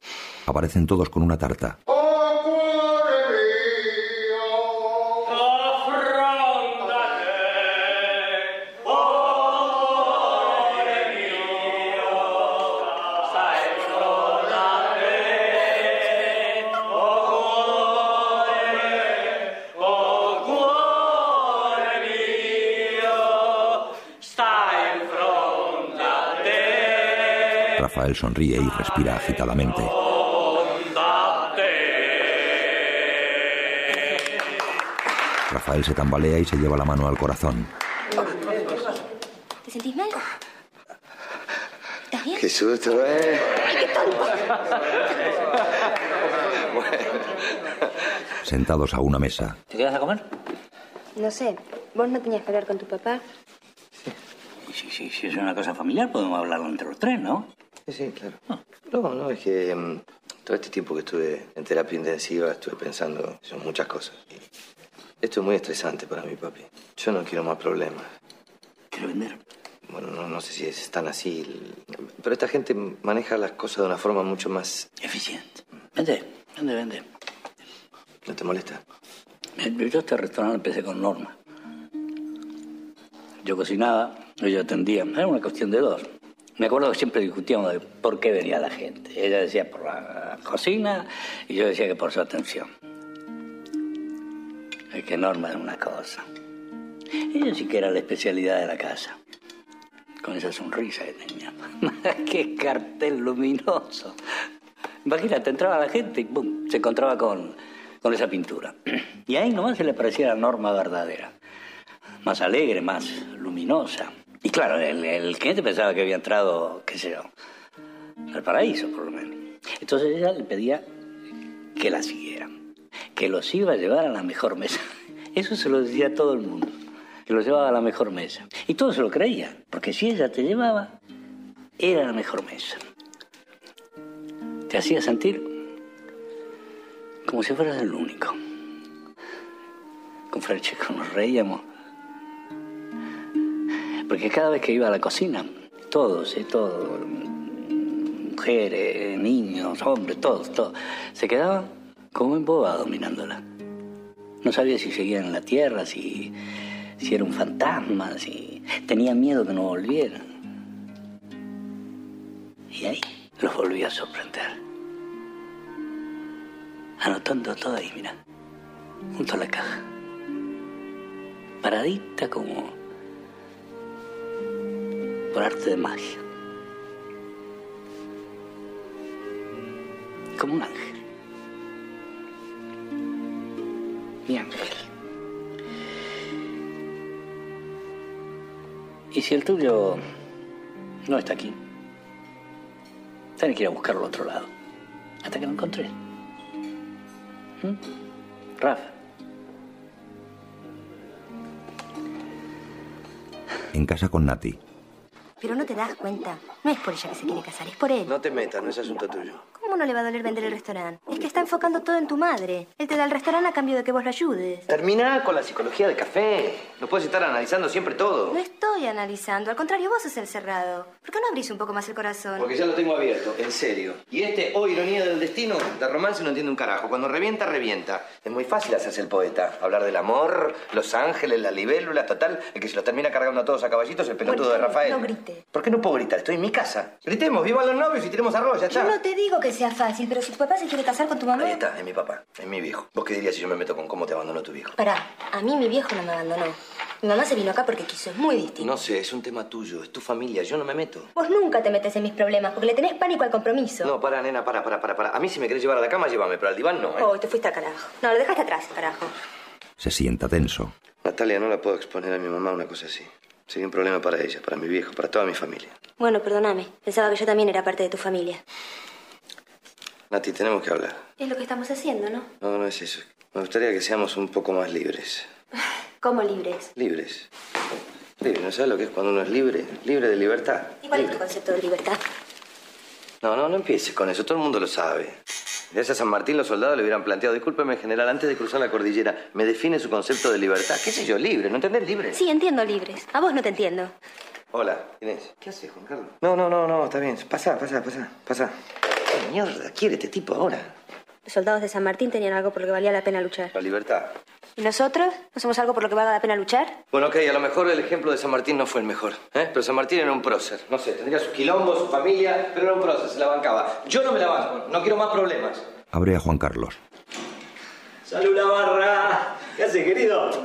Aparecen todos con una tarta. Rafael sonríe y respira agitadamente. Rafael se tambalea y se lleva la mano al corazón. ¿Te sentís mal? ¿Estás bien? Qué susto, ¿eh? Sentados a una mesa, ¿Te quedas a comer? No sé, vos no tenías que hablar con tu papá. Si, si, si es una cosa familiar, podemos hablarlo entre los tres, ¿no? Sí, sí, claro. Ah. No, no, Es que mm, todo este tiempo que estuve en terapia intensiva estuve pensando en muchas cosas. Y Esto es muy estresante para mí, papi. Yo no quiero más problemas. ¿Quiero vender? Bueno, no, no sé si es tan así. el- Pero esta gente maneja las cosas de una forma mucho más... Eficiente. Vende, vende, vende. ¿No te molesta? Eh, Yo este restaurante empecé con Norma. Yo cocinaba, ella atendía. Era una cuestión de dos. Me acuerdo que siempre discutíamos de por qué venía la gente. Ella decía por la cocina y yo decía que por su atención. Es que Norma era una cosa. Ella sí que era la especialidad de la casa. Con esa sonrisa que tenía. ¡Qué cartel luminoso! Imagínate, entraba la gente y ¡pum! se encontraba con, con esa pintura. Y ahí nomás se le parecía la norma verdadera. Más alegre, más luminosa. Y claro, el, el cliente pensaba que había entrado, qué sé yo, al paraíso, por lo menos. Entonces ella le pedía que la siguiera, que los iba a llevar a la mejor mesa. Eso se lo decía a todo el mundo, que los llevaba a la mejor mesa. Y todos se lo creían, porque si ella te llevaba, era la mejor mesa. Te hacía sentir como si fueras el único. Con Francesco nos reíamos. Porque cada vez que iba a la cocina, todos, ¿eh? todos, mujeres, niños, hombres, todos, todos, se quedaban como embobados mirándola. No sabía si seguía en la tierra, si, si era un fantasma, si tenía miedo que no volviera. Y ahí los volví a sorprender. Anotando todo ahí, mira, junto a la caja. Paradita como por arte de magia. Como un ángel. Mi ángel. Y si el tuyo no está aquí, tenés que ir a buscarlo al otro lado. Hasta que lo encontré. ¿Mm? Rafa. en casa con Nati. Pero no te das cuenta. No es por ella que se quiere casar, es por él. No te metas, no es asunto tuyo. ¿Cómo no le va a doler vender el restaurante? Es que está enfocando todo en tu madre. Él te da el restaurante a cambio de que vos lo ayudes. Termina con la psicología del café. No puedes estar analizando siempre todo. No estoy analizando, al contrario, vos sos el cerrado. ¿Por qué no abrís un poco más el corazón? Porque ya lo tengo abierto, en serio. Y este, oh ironía del destino, de romance no entiende un carajo. Cuando revienta, revienta. Es muy fácil hacerse el poeta. Hablar del amor, los ángeles, la libélula, total. El que se lo termina cargando a todos a caballitos es el pelotudo Bueno, de Rafael. No grite. ¿Por qué no puedo gritar? Estoy en mi casa. Gritemos, vivan los novios y tenemos arroz, ya Yo está. no te digo que sea fácil, pero si tu papá se quiere casar con tu mamá... Ahí está, es mi papá, es mi viejo. ¿Vos qué dirías si yo me meto con cómo te abandonó tu viejo? Pará, a mí mi viejo no me abandonó. Mi mamá se vino acá porque quiso, es muy distinto. No sé, es un tema tuyo, es tu familia, yo no me meto. Vos nunca te metes en mis problemas porque le tenés pánico al compromiso. No, para, nena, para, para, para, para. A mí si me querés llevar a la cama, llévame, pero al diván no, ¿eh? Oh, te fuiste a carajo. No, lo dejaste atrás, carajo. Se sienta tenso. Natalia, no la puedo exponer a mi mamá a una cosa así. Sería un problema para ella, para mi viejo, para toda mi familia. Bueno, perdóname. Pensaba que yo también era parte de tu familia. Nati, tenemos que hablar. Es lo que estamos haciendo, ¿no? No, no es eso. Me gustaría que seamos un poco más libres. Como libres. Libres. Libre, ¿no sabes lo que es cuando uno es libre? Libre de libertad. ¿Y cuál es tu concepto de libertad? No, no, no empieces con eso, todo el mundo lo sabe. Gracias a San Martín los soldados le hubieran planteado, discúlpeme general, antes de cruzar la cordillera, ¿me define su concepto de libertad? ¿Qué sé yo, libre? ¿No entendés libre? Sí, entiendo libres. A vos no te entiendo. Hola, ¿quién es? ¿Qué haces, Juan Carlos? No, no, no, no, está bien. Pasa, pasa, pasa, pasa. ¿Qué mierda quiere este tipo ahora? Los soldados de San Martín tenían algo por lo que valía la pena luchar. La libertad. ¿Y nosotros? ¿No somos algo por lo que valga la pena luchar? Bueno, ok, a lo mejor el ejemplo de San Martín no fue el mejor, ¿eh? Pero San Martín era un prócer. No sé, tendría sus quilombos, su familia, pero era un prócer, se la bancaba. Yo no me la banco, no quiero más problemas. Abre a Juan Carlos. ¡Salud la barra! ¿Qué haces, querido?